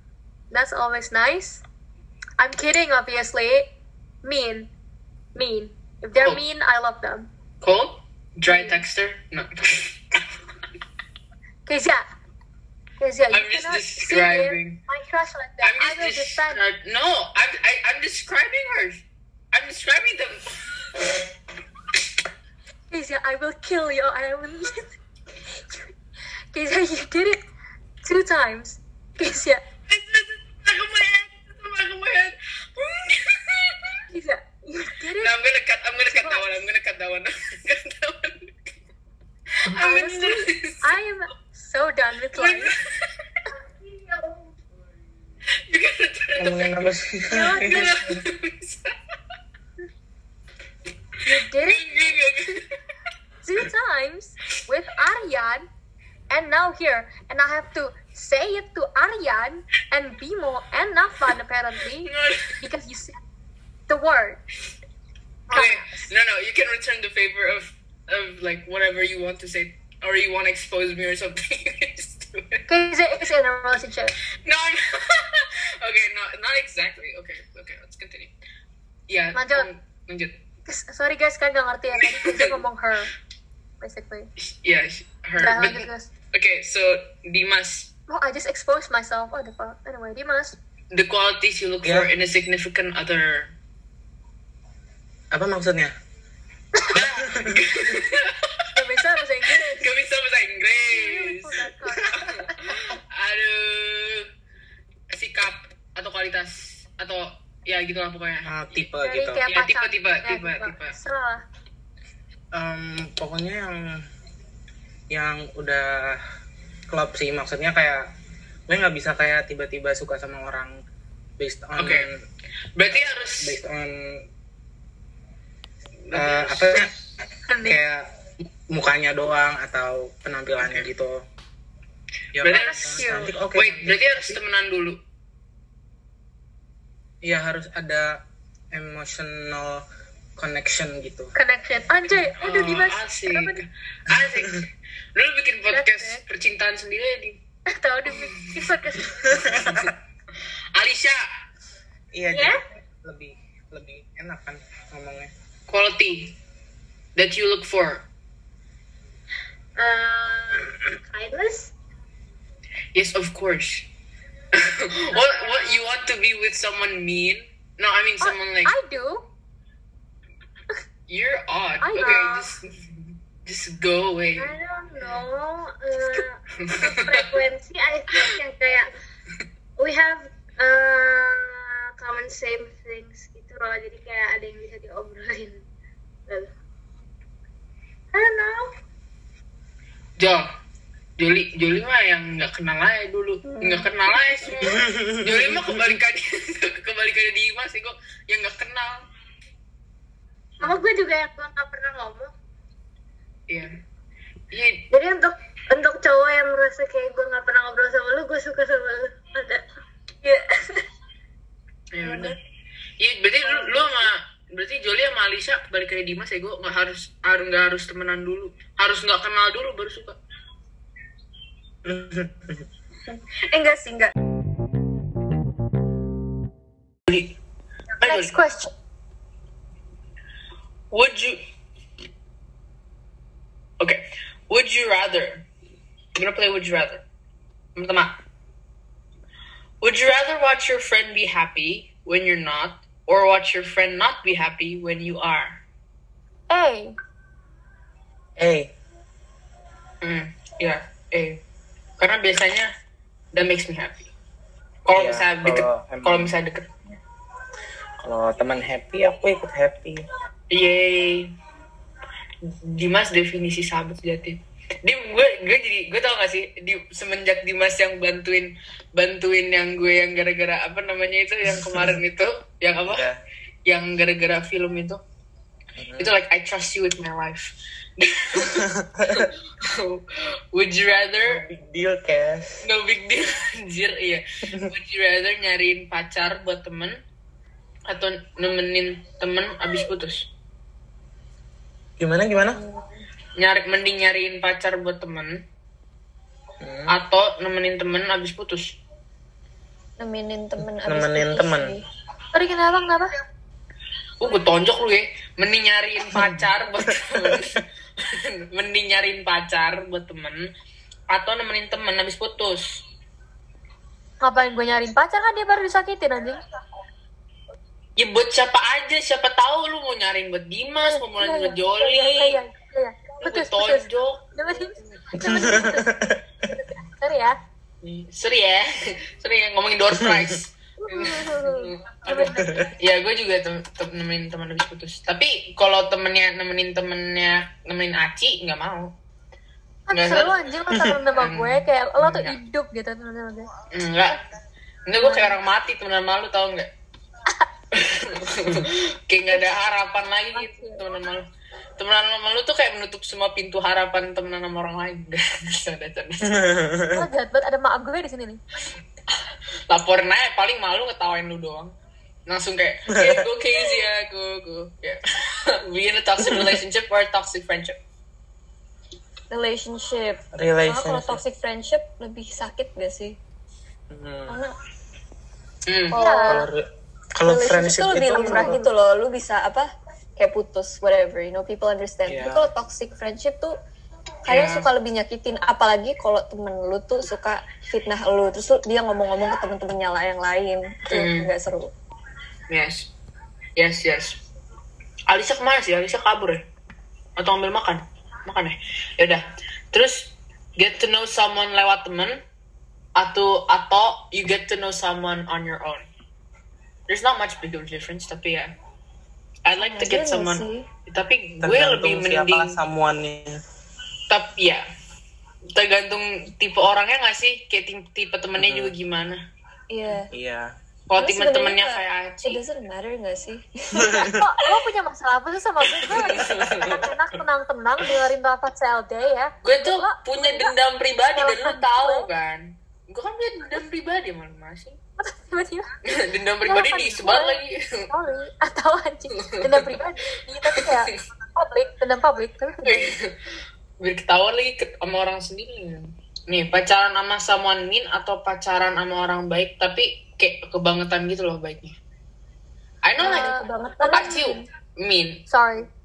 That's always nice. I'm kidding, obviously. Mean, mean. If they're Oh. mean, I love them. Cold, dry Mm-hmm. texter. No. Cause yeah, cause yeah. I'm you just cannot describing. See my crush like that. I'm I will just defend. describing. No, I'm I, I'm describing her. I'm describing them. Kezia, I will kill you. I will. Kezia, you did it two times. Kezia, It's just in the back of my head. It's in the back of my head. Kezia, you did no, it. I'm gonna cut. I'm gonna cut that one. I'm gonna cut that one. I'm gonna cut that one. I'm gonna do this. I am so done with life. You gotta turn the ngomongin apa sih You did it two times with Aryan, and now here, and I have to say it to Aryan and Bimo and Nafan apparently because you said the word. Okay. No, no, you can return the favor of of like whatever you want to say or you want to expose me or something. You can just do it. Kezia is in a relationship. No, I'm okay, no, not exactly. Okay, okay, let's continue. Yeah. Lanjut. um, lanjut. Sorry guys, kan nggak ngerti ya tadi Kezia ngomong her, basically. Yeah, sh- her. Udah but- lanjut guys. okay, so Dimas, Oh, I just exposed myself. Oh, the fuck. Anyway, Dimas. the qualities you look Yeah. for in a significant other. apa maksudnya Gak bisa bahasa Inggris. Gak bisa bahasa Inggris. Aduh. Sikap atau kualitas atau ya gitulah pokoknya. Ah, tipe Dari gitu kayak Ya, pacar. tipe-tipe, Eh, Ya, tipe, tipe. Serah lah. Em, pokoknya yang yang udah klop sih maksudnya kayak gue nggak bisa kayak tiba-tiba suka sama orang based on Oke. Berarti harus based on eh, apa ya, Hening. kayak mukanya doang atau penampilannya gitu ya Berarti kan, harus cantik oke Wait, berarti harus temenan dulu. ya harus ada emotional connection gitu Connection. Anjay. Aduh, Oh, Dimas. asik. Kenapa nih? Asik. Dulu bikin That's podcast percintaan sendiri ya, di Tahu di di podcast. Alicia iya Ya? jadi lebih lebih enak kan ngomongnya quality that you look for. Eh, kindness Yes, of course. what what you want to be with someone mean? No, I mean Oh, someone like I do. you're odd. I okay, know. just just go away. I don't know eh, frekuensi I think yang kayak we have eh, common same things gitu loh jadi kayak ada yang bisa diobrolin Lalu, I don't know Jo, Juli, Juli mah yang nggak kenal aja dulu, nggak kenal aja semua. Juli mah kebalikannya, kebalikannya Dimas sih kok yang nggak kenal. sama gue juga yang gue gak pernah ngomong Iya, iya, jadi untuk untuk cowok yang merasa kayak gue gak pernah ngobrol sama lu gue suka sama lu ada Iya. iya bener. Iya, berarti lu, lu sama berarti Joli sama Alisa kebalikannya Dimas ya gue nggak harus harus nggak harus temenan dulu, harus nggak kenal dulu baru suka. Eh, enggak sih, enggak. Juli, Eh, Juli, Next question. would you? Okay, would you rather? I'm gonna play Would you rather. Pertama, would you rather watch your friend be happy when you're not, or watch your friend not be happy when you are? Hey, eh Hmm, ya, eh, karena biasanya that makes me happy. Kalau Iya, misalnya deket, kalau emang- kalau misalnya deket, Kalau teman happy, aku ikut happy. Yeay. Iya. Dimas definisi sahabat sejati. Dim, gue gue jadi gue tau gak sih di semenjak Dimas yang bantuin bantuin yang gue yang gara-gara apa namanya itu yang kemarin itu yang apa Iya. yang gara-gara film itu Mm-hmm. itu like I trust you with my life would you rather Big deal, Cash. no big deal anjir iya would you rather nyariin pacar buat temen atau nemenin temen abis putus Gimana, gimana? nyari mending nyariin pacar buat temen Hmm. atau nemenin temen abis putus nemenin temen abis putus Nemenin temen. sih. Sorry kenapa kenapa? uh gue tonjok lu ya mending nyariin pacar buat temen mending nyariin pacar buat temen atau nemenin temen abis putus Ngapain gue nyariin pacar kan dia baru disakitin anjing. ya buat siapa aja siapa tahu lu mau nyariin buat Dimas mau nyariin buat Joli Iya iya iya. lu gue Putus putus. tonjok Nemenin. nemenin, putus. Sorry ya. Seri ya, seri ya ngomongin door prize. ya gue juga tem tem- nemenin teman habis putus. Tapi kalau temennya nemenin temennya nemenin Aci nggak mau. Kan Nggak, seru nggak. anjing lo temen sama gue kayak lo tuh Nggak. hidup gitu temen sama gue. Enggak. Enggak gue kayak orang mati temenan malu tau nggak? kayak nggak ada harapan lagi gitu temenan malu. Temenan sama lu tuh kayak menutup semua pintu harapan temenan sama orang lain. Canda, canda. Lo jahat banget ada maaf gue di sini nih. Laporin aja paling malu ngetawain lu doang. Langsung kayak, hey, gue crazy ya, gue, gue. Kayak, Be in a toxic relationship or a toxic friendship. relationship Soalnya kalau Relationship. toxic friendship lebih sakit gak sih Hmm. karena Hmm. Kalau re- kalau relationship friendship tuh lebih itu lumrah gitu loh lu bisa apa kayak putus whatever you know people understand Iya. tapi kalau toxic friendship tuh kadang Iya. suka lebih nyakitin apalagi kalau temen lu tuh suka fitnah lu terus lu- dia ngomong-ngomong ke temen-temennya lah yang lain tuh Hmm. nggak seru Yes. Yes, yes. Alisa kemana sih? Alisa kabur ya? Atau ambil makan? Makan ya? Yaudah. Terus, get to know someone lewat temen, atau, atau you get to know someone on your own. There's not much big of difference, tapi ya. I like to Iya Nggak get juga someone. sih. Tapi gue lebih tergantung siapa mending samuannya. tapi ya tergantung tipe orangnya nggak sih kayak tim- tipe temennya juga gimana iya Iya. kalau Terus tipe sebenarnya temennya nggak- kayak Aci it doesn't matter gak sih Kok lo punya masalah apa sih sama gue? Gue lagi enak tenang-tenang dengerin rapat CLD ya. gue tuh Lo- punya dendam pribadi dan lu Kalau- tahu kan gue kan punya dendam pribadi malah masih tiba-tiba dendam Kalau pribadi di kan, gue- sebat lagi sorry atau anjing dendam pribadi Iya, tapi kayak publik dendam publik tapi pribadi. biar ketahuan lagi ke, sama orang sendiri nih pacaran sama someone mean atau pacaran sama orang baik tapi kayak kebangetan gitu loh baiknya I know like kebangetan. Aci mean "Eh, sorry